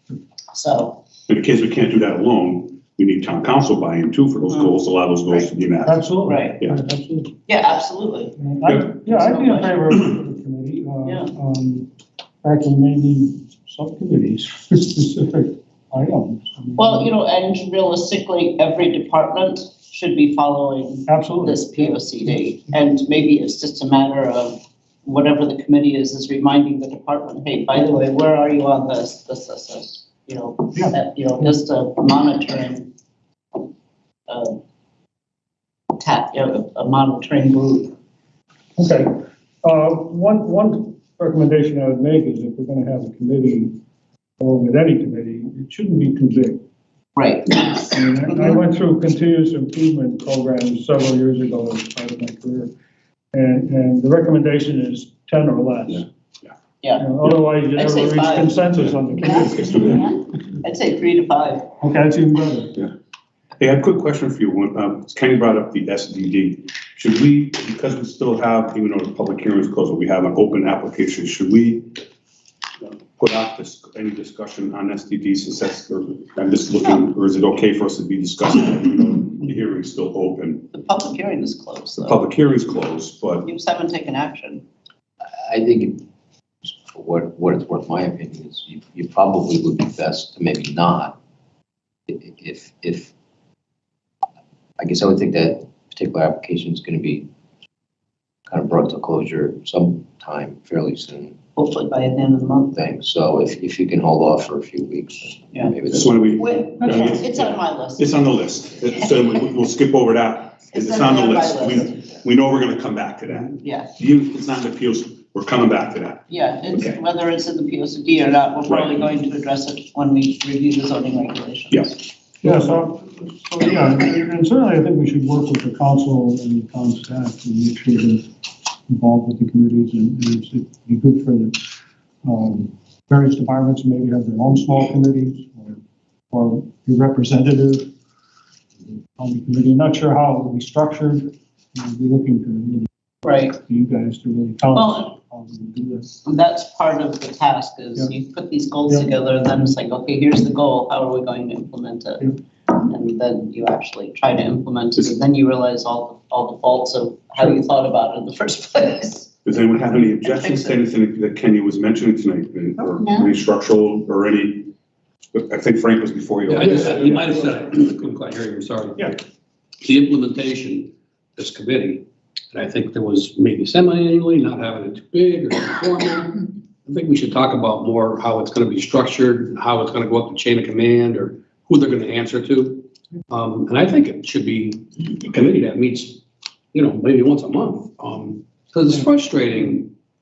So, But because we can't do that alone, we need town council buy-in too for those goals, a lot of those goals to be met. Absolutely. Right. Yeah. Absolutely. yeah, absolutely. And I- Yeah, I'd be in favor of the committee, Yeah. uh, um, fact, and maybe subcommittees for specific items. Well, you know, and realistically, every department should be following Absolutely. this P O C D. And maybe it's just a matter of whatever the committee is, is reminding the department, hey, by the way, where are you on this, this, this, this? You know, Yeah. that, you know, just a monitoring, um, tap, you know, a monitoring group. Okay, uh, one, one recommendation I would make is if we're gonna have a committee, or with any committee, it shouldn't be too big. Right. I mean, I I went through continuous improvement programs several years ago as part of my career. And, and the recommendation is ten or less. Yeah, yeah. Yeah. You know, Uh, Otherwise, you I'd never say reach five. consensus on the committee. I'd say three to five. Okay, that's even better. Hey, I have a quick question for you. Um, Kenny brought up the SDD. Should we, because we still have, even though the public hearing is closed, but we have an open application, should we uh, put off this, any discussion on SDD since that's, or I'm just looking, or is it okay for us to be discussing? it, even though The hearing's still open. The public hearing is closed, The though. public hearing's closed, but You just haven't taken action. I think, it- for what, what it's worth, my opinion is you, you probably would be best to maybe not. I- i- If, if, I guess I would think that particular application is going to be kind of brought to closure sometime fairly soon, Hopefully by the end of the month. thanks. So if, if you can hold off for a few weeks, Yeah. maybe just that's. when we, Wait, it's on my list. it's on the list. So we- we'll skip over that. 'cause It's on the my list. We, we know we're gonna come back to that. Yeah, You, it's not an appeals, we're coming back to that. yeah, it's, Okay. whether it's in the P O C D or not, we're probably Right. going to address it when we review the zoning regulations. Yeah. Yeah, so, so, yeah, and certainly I think we should work with the council and the town staff and make sure they're involved with the committees and, and it'd be good for the, um, various departments, maybe have their own small committees or, or your representative on the committee. Not sure how it will be structured. We'll be looking to, really- Right, to you guys to really tell us how we do this. and that's part of the task is you put these goals Yeah. together and then it's like, okay, here's the goal, how are we going to implement it? And then you actually try to implement it and then you realize all, all the faults of how you thought about it in the first place. Does anyone have any objections to anything that Kenny was mentioning tonight? Or No. any structural or any, I think Frank was before you. Yeah, I just, you might have said, I couldn't quite hear you, I'm sorry. Yeah. The implementation, this committee, and I think there was maybe semi-annually, not having it too big or too formal. I think we should talk about more how it's gonna be structured, and how it's gonna go up the chain of command, or who they're gonna answer to. Um, and I think it should be a committee that meets, you know, maybe once a month, um, because it's frustrating.